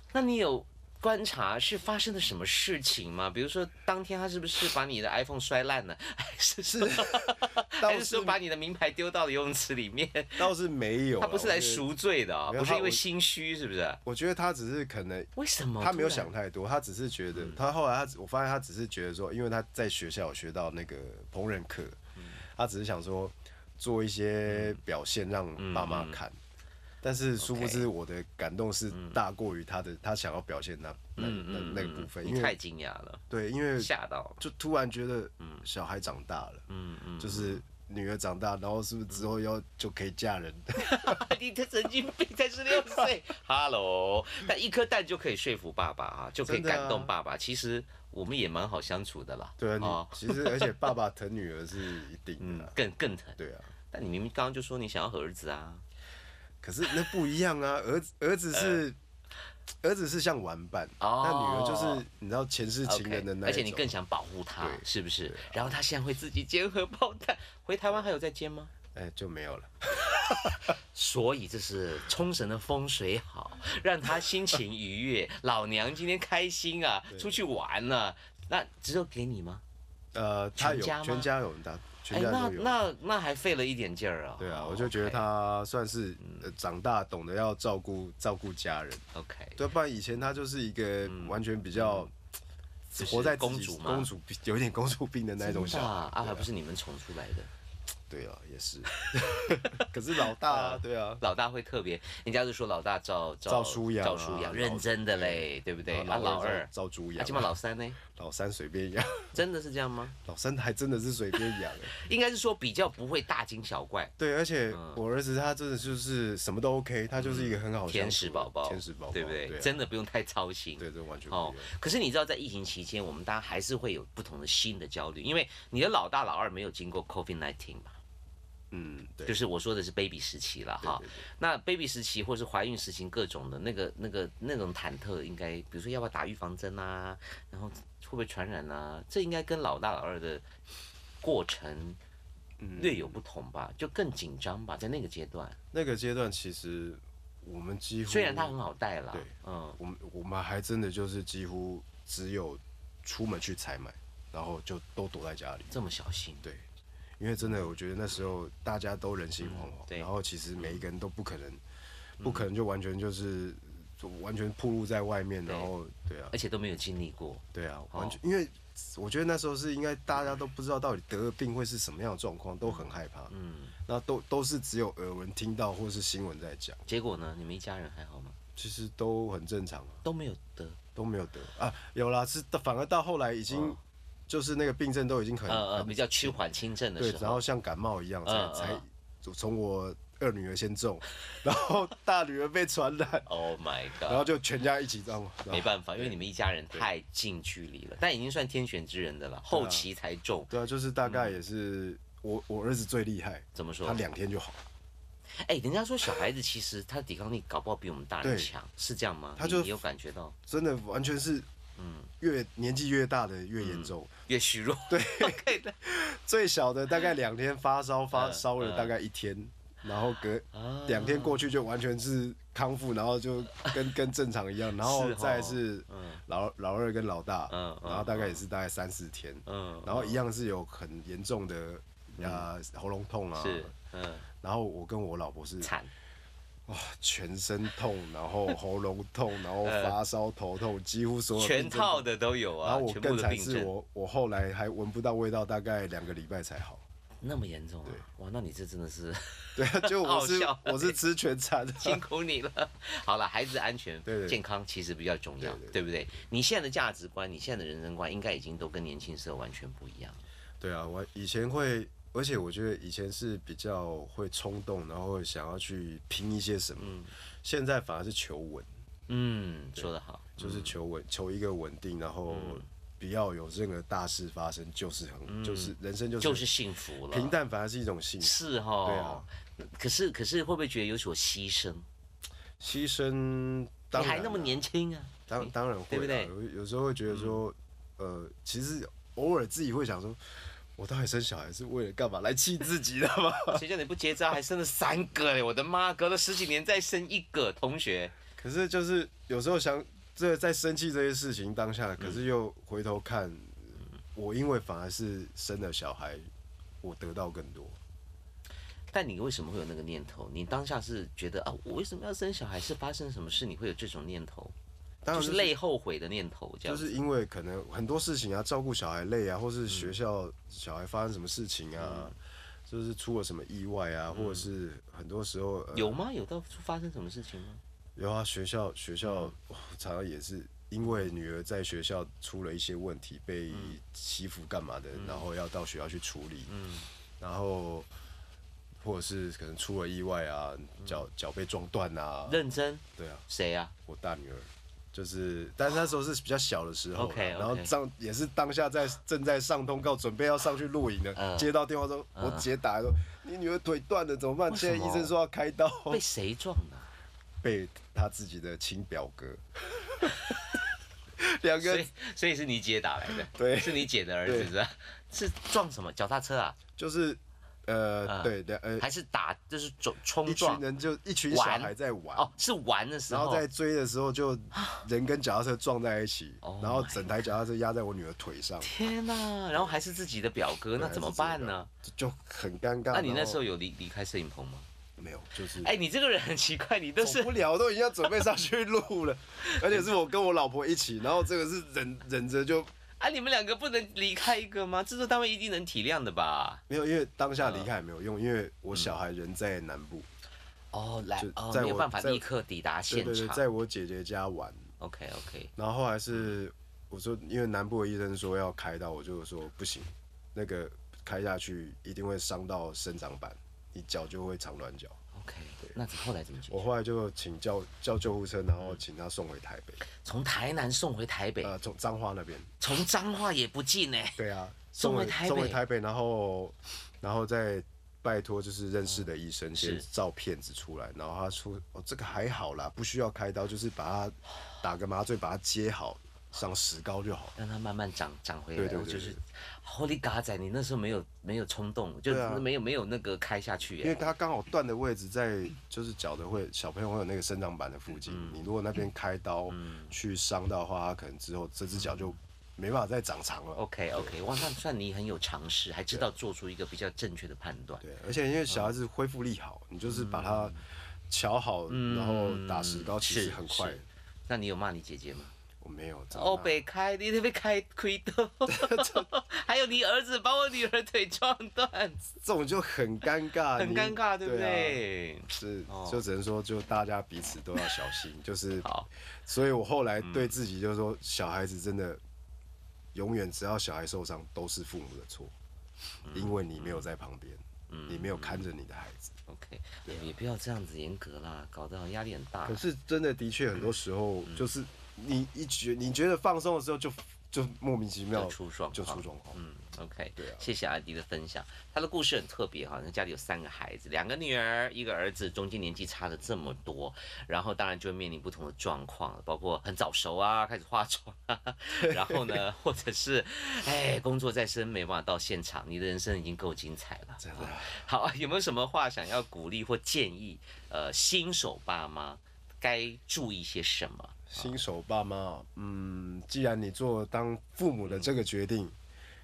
那你有观察是发生了什么事情吗？比如说当天他是不是把你的 iPhone 摔烂了， 还是是还倒是是说把你的名牌丢到了游泳池里面？倒是没有啊。他不是来我觉得，赎罪的啊、没有不是他因为我心虚，是不是？我觉得她只是可能为什么他没有突然嗯想太多，他只是觉得，他后来他只我发现他只是觉得说，因为他在学校有学到那个烹饪课，嗯他只是想说做一些表现让嗯爸妈看，但是殊不知我的感动是嗯大过于他的他想要表现那那那那个部分，你因太为惊讶了，对，因为吓到。嗯就突然觉得小孩长大了，嗯嗯， 嗯就是女儿长大，然后是不是之后要就可以嫁人？ 你的神经病才十六岁，Hello，但一颗蛋就可以说服爸爸啊，就可以真的啊感动爸爸。其实我们也蛮好相处的啦。对啊，哦你其实而且爸爸疼女儿是一定嗯的啦，，更更疼。对啊。但你明明刚刚就说你想要儿子啊，可是那不一样 啊，儿子儿子是、儿子是像玩伴，那、哦女儿就是你知道前世情人的那 o k 一种而且你更想保护他对，啊是不是？然后他现在会自己煎荷包蛋，回台湾还有在煎吗？哎、就没有了。所以这是冲绳的风水好，让他心情愉悦。老娘今天开心啊，出去玩了、啊那只有给你吗？呃，他有全家吗全家有他哎，全家那啊都有。那哦那还费了一点劲儿啊。对啊，我就觉得他算是、呃长大，懂得要照顾照顾家人。 OK，, 对，不然以前他就是一个完全比较嗯就是活在自己公主嘛公主病，有点公主病的那种真小的孩啊，啊对还啊不是你们宠出来的。对啊，也是。 可是老大呃啊，对啊，老大会特别，人家就说老大照照书养啊照书养，认真的嘞，对不对？啊，然后老二，照照猪啊，养起码，老三呢？老三随便养，真的是这样吗？老三还真的是随便 养欸。应该是说比较不会大惊小怪，对，而且嗯我儿子他真的就是什么都 OK，他就是一个很好相处的天使宝宝，天使宝宝，对不对？对啊？真的不用太操心。对，这啊完全不哦一样。，可是你知道，在疫情期间，我们大家还是会有不同的新的焦虑，因为你的老大、老二没有经过 COVID 1 9嘛，嗯，对就，是我说的是 baby 时期了对哈对对。那 baby 时期或是怀孕时期各种的那个、那个、那种忐忑，应该比如说要不要打预防针啊，然后会不会传染啊，这应该跟老大、老二的过程嗯略有不同吧，就更紧张吧，在那个阶段。那个阶段其实我们几乎虽然它很好带啦对，嗯，我们我们还真的就是几乎只有出门去采买，然后就都躲在家里。这么小心，对，因为真的，我觉得那时候大家都人心惶嗯惶，对嗯然后其实每一个人都不可能，不可能就完全就是就完全暴露在外面，对然后对啊而，且都没有经历过，对啊，哦完全，因为我觉得那时候是应该大家都不知道到底得了病会是什么样的状况，都很害怕，嗯，那都都是只有耳闻听到或是新闻在讲，结果呢，你们一家人还好吗？其实都很正常啊。都没有得，都没有得啊，有啦，是到反而到后来已经、嗯就是那个病症都已经很、呃呃，很比较趋缓轻症的对时，然候后，像感冒一样才、嗯嗯才嗯就从我二女儿先中，然后大女儿被传 染， ，Oh my 然后 God，就全家一起这样，然后没办法，因为你们一家人太近距离了，但已经算天选之人的啊了，后期才中，对啊，就是大概也是、我我儿子最厉害，怎么嗯说他？两天就好，哎，人家说小孩子其实他抵抗力搞不好比我们大人对强，是这样吗？他你就你有感觉到真的完全是嗯越年纪越大的越严重，越虚 弱？对 ，OK 的最小的大概两天发烧发嗯烧了嗯大概一天，然后隔啊两天过去就完全是康复，然后就跟 跟正常一样，然后是哦再是嗯老老二跟老大，嗯嗯然后大概也是大概三四天，嗯，然后一样是有很严重的啊喉咙痛啊，是，嗯，然后我跟我老婆是惨，哇全身痛，然后喉咙痛，然后呃发烧头痛，几乎所有全病症套。的都有然啊后，我全部更的惨病是症。我我后来还闻不到味道，大概两个礼拜才好。那么严重啊！哇，那你这真的 是 对啊，就我好是笑我是吃全餐的， 辛苦你了。好了，孩子安全、对对健康其实比较重要，对对对对不对？你现在的价值观，你现在的人生观，应该已经都跟年轻时候完全不一样了。对啊，我以前会，而且我觉得以前是比较会冲动，然后想要去拼一些什么。现在反而是求稳，嗯，说得好，就是求稳，求一个稳定，然后不要有任何大事发生，就是很，就是人生就是嗯就是幸福了。平淡，啊反而是一种幸福。是哈、可是可是会不会觉得有所牺牲？牺牲，你当然还那么啊年轻啊！当当然对会不啦，对嗯有有时候会觉得说，呃，其实偶尔自己会想说，我到底生小孩是为了干嘛？来气自己的 吗？谁叫你不结扎，还生了三个嘞！我的妈，隔了十几年再生一个同学，可是就是有时候想，这在生气这些事情当下，嗯可是又回头看，我因为反而是生了小孩，我得到更多。但你为什么会有那个念头？你当下是觉得啊，我为什么要生小孩？是发生什么事？你会有这种念头？当然就是哦是累后悔的念头，这就样子。嗯是因为可能很多事情啊，照顾小孩累啊，或是学校小孩发生什么事情啊，就是出了什么意外啊，嗯或者是很多时候、呃、有吗？有到处发生什么事情吗？有啊，学校学校、哇常常也是因为女儿在学校嗯出了一些问题，被欺负干嘛的，然后要到学校去处理。嗯，然后或者是可能出了意外啊，脚脚被撞断啊，嗯认真对啊，谁呀、我大女儿。就是，但是那时候是比较小的时候啦 OK，OK 然后上也是当下在正在上通告，准备要上去录影的，嗯接到电话说，嗯我姐打来说，你女儿腿断了怎么办？为什现么在医生说要开刀，被谁撞的、啊？被他自己的亲表哥， 两所个以所以是你姐打来的，对是你姐的儿子对是吧？是撞什么脚踏车啊？就是呃嗯对两呃还是打就是冲冲一群撞？人就一群小玩孩在玩，哦，是玩的时然后候。在追的时 候就人跟脚踏车撞在一起 Oh，然后 my 整台脚踏车压在我女儿腿上，天呐、然后还是自己的表哥，那怎么办呢？就很尴尬。那你那时候然有离离开摄影棚吗？后没有，就是哎、你这个人很奇怪，你都走是不了，都已经要准备上去 录了，而且是我跟我老婆一起，然后这个是忍忍着就啊，你们两个不能离开一个吗？制作单位一定能体谅的吧？没有，因为当下离开也没有用，因为我嗯小孩人在南部，哦，来就哦，在没有我办法在立刻抵达对现对对，场。在我姐姐家玩， OK OK，然后后来是我说，因为南部的医生说要开刀，我就说不行，那个开下去一定会伤到生长板，你脚就会长软脚。 OK，那怎后来怎么解我决？后来就请叫叫救护车，然后请他送回台北，从台南送回台北，呃，从彰化那边。从彰化也不近哎、对啊，送回台北送回台北，然后然后再拜托就是认识的医生先嗯是照片子出来，然后他出哦这个还好啦，不需要开刀，就是把它打个麻醉把它接好，上石膏就好。 让它慢慢长长回来。对对对我就对是对 Holy God 仔，你那时候没有没有冲动，就对啊没有、没有那个开下去、因为欸。它刚好断的位置在，就是脚的会小朋友会有那个生长板的附近，嗯你如果那边开刀去伤到的话，它可能之后这只脚就没办法再长长了。 OK OK，哇，那算你很有常识，还知道做出一个比较正确的判断。对，而且因为小孩子恢复力嗯好，你就是把它瞧好，然后打石膏，其是实很快嗯是。那你有骂你姐姐吗？我没有，啊长大哦，北开，你得被开亏 的， 还有你儿子把我女儿腿撞断，这种就很尴 尬，很你尴尬，对不？啊对？是哦，就只能说，就大家彼此都要小心，就是好，所以我后来嗯对自己就是说，小孩子真的永远只要小孩受伤都是父母的错，嗯因为你没有在旁边，你没有看着你的孩子。 OK，哎啊也不要这样子严格啦，搞得好像压力很大可。是真的的确很多时候嗯就是你一觉你觉得放松的时候就就莫名其妙就出状况就出状况。嗯，OK，对啊谢谢阿迪的分享。他的故事很特别哈，他家里有三个孩子，两个女儿，一个儿子，中间年纪差了这么多，然后当然就会面临不同的状况，包括很早熟啊，开始化妆 啊，然后呢，或者是哎工作在身没办法到现场，你的人生已经够精彩了。真的啊好，有没有什么话想要鼓励或建议？呃，新手爸妈该注意些什么？新手爸妈，嗯，既然你做当父母的这个决定，